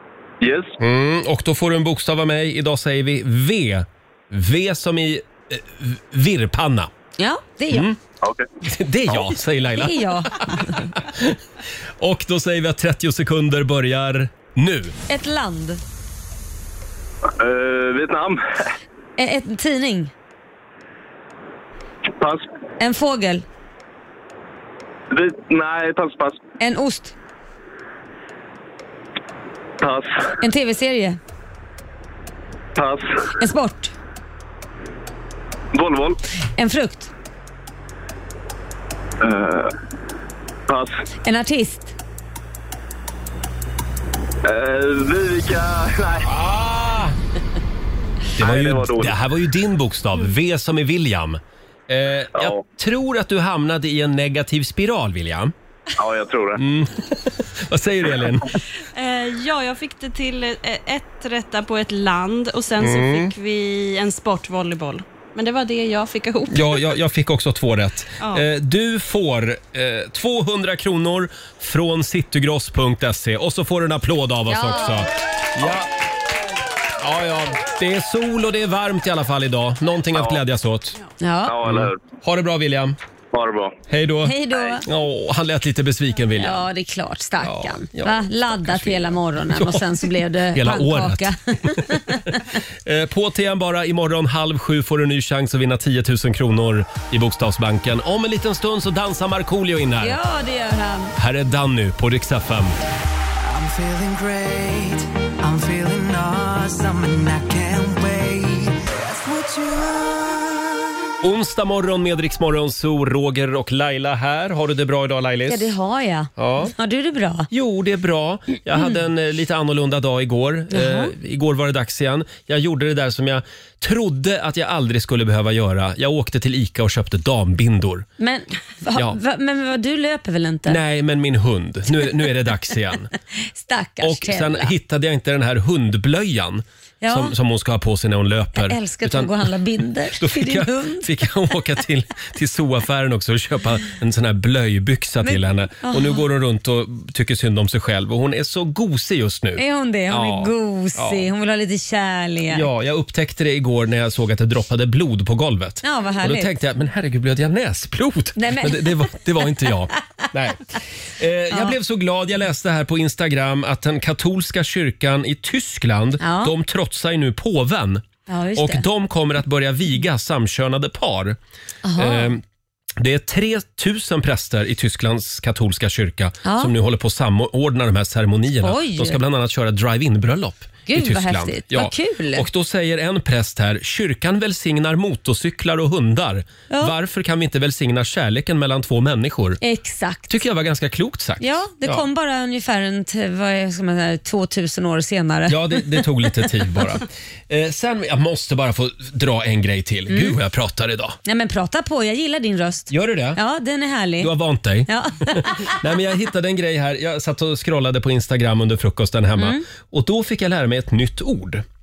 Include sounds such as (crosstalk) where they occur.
Yes. Mm, och då får du en bokstav av mig. Idag säger vi V. V som i eh, virrpanna. Mm. Ja, det är jag. Okej. (laughs) Det är jag, säger Laila. Det är jag. Och då säger vi att 30 sekunder börjar nu. Ett land. Eh, Vietnam. E- En tidning. Pass. En fågel. Vit... Nej, pass, pass. En ost. Pass. En tv-serie. Pass. En sport. Volvo. En frukt. Eh, pass. En artist. Eh, Vivica. Nej. Ah, Det, var Nej, ju, det var det, dåligt. här var ju din bokstav, V som i William. Eh, Jag tror att du hamnade i en negativ spiral, William. Mm. Ja, jag tror det. (laughs) Vad säger du, Elin? Eh, ja, jag fick det Mm. till eh, ett rätta på ett land och sen så fick vi en sportvolleyboll. Men det var det jag fick ihop. Ja, jag, jag fick också två rätt. Ja. Eh, Du får eh, 200 kronor från citygross.se och så får du en applåd av oss Ja. också. Ja. Ja, ja. Det är sol och det är varmt i alla fall idag. Någonting att glädjas åt. Ja. Ja, eller hur? Ha det bra William. Ha det bra. Hej då. Hej då. Åh, han lät lite besviken William. Ja, det är klart. Stackarn. Ja, ja, Va? Laddat hela morgonen och sen så blev det (laughs) Hela pannkaka. Eh, På TM bara imorgon halv sju får du en ny chans att vinna 10 000 kronor i Bokstavsbanken. Om en liten stund så dansar Markoolio in här. ja, det gör han. Här är Danny på Rix FM. I'm feeling great. I'm feeling awesome and I can't wait. That's what you are. Onsdag morgon med Rix Morgon, så Roger och Laila här. Har du det bra idag Lailis? Ja, det har jag. Ja. Har du det bra? Jo, det är bra. Jag hade en eh, lite annorlunda dag igår. Eh, igår var det dags igen. Jag gjorde det där som jag trodde att jag aldrig skulle behöva göra. Jag åkte till ICA och köpte dambindor. Men, va, Ja. va, men vad, du löper väl inte? Nej, men min hund. Nu, nu är det (laughs) dags igen. Stackars Och sen Tella. hittade jag inte den här hundblöjan Ja. som, som hon ska ha på sig när hon löper. Jag älskar att Utan du går och (laughs) handlar binder Då till fick din jag, hund. (laughs) fick jag åka till, till zooaffären också och köpa en sån här blöjbyxa till henne. Och nu går hon runt och tycker synd om sig själv och hon är så gosig just nu. Är hon det? Hon Ja. är gosig. Ja. Hon vill ha lite kärlek. Ja, jag upptäckte det igår när jag såg att det droppade blod på golvet. Ja, vad härligt. Och då tänkte jag, men herregud, blödde jag näsblod? Nej, men... men- det, det, var, det var (laughs) inte jag. Nej. Eh, jag blev så glad, jag läste här på Instagram att den katolska kyrkan i Tyskland, Ja. de trotsar ju nu påven. Ja, just Och det. de kommer att börja viga samkönade par. Eh, Det är 3 000 präster i Tysklands katolska kyrka Ja. som nu håller på att samordna de här ceremonierna. Oj. De ska bland annat köra drive-in-bröllop i Gud, vad Tyskland. häftigt. Vad kul. Och då säger en präst här, kyrkan välsignar motorcyklar och hundar. Varför kan vi inte välsigna kärleken mellan två människor? Exakt. tycker jag var ganska klokt sagt. Ja, det kom bara ungefär en, t- vad ska man säga, 2000 år senare. Ja, det, det tog lite (laughs) tid bara. Eh, sen, jag måste bara få dra en grej till. Mm. Gud vad jag pratar idag. Nej men prata på, jag gillar din röst. Gör du det? Ja, den är härlig. Du har vant dig. Ja. (laughs) Nej, men jag hittade en grej här. Jag satt och scrollade på Instagram under frukosten hemma Mm. och då fick jag lära mig ett nytt ord.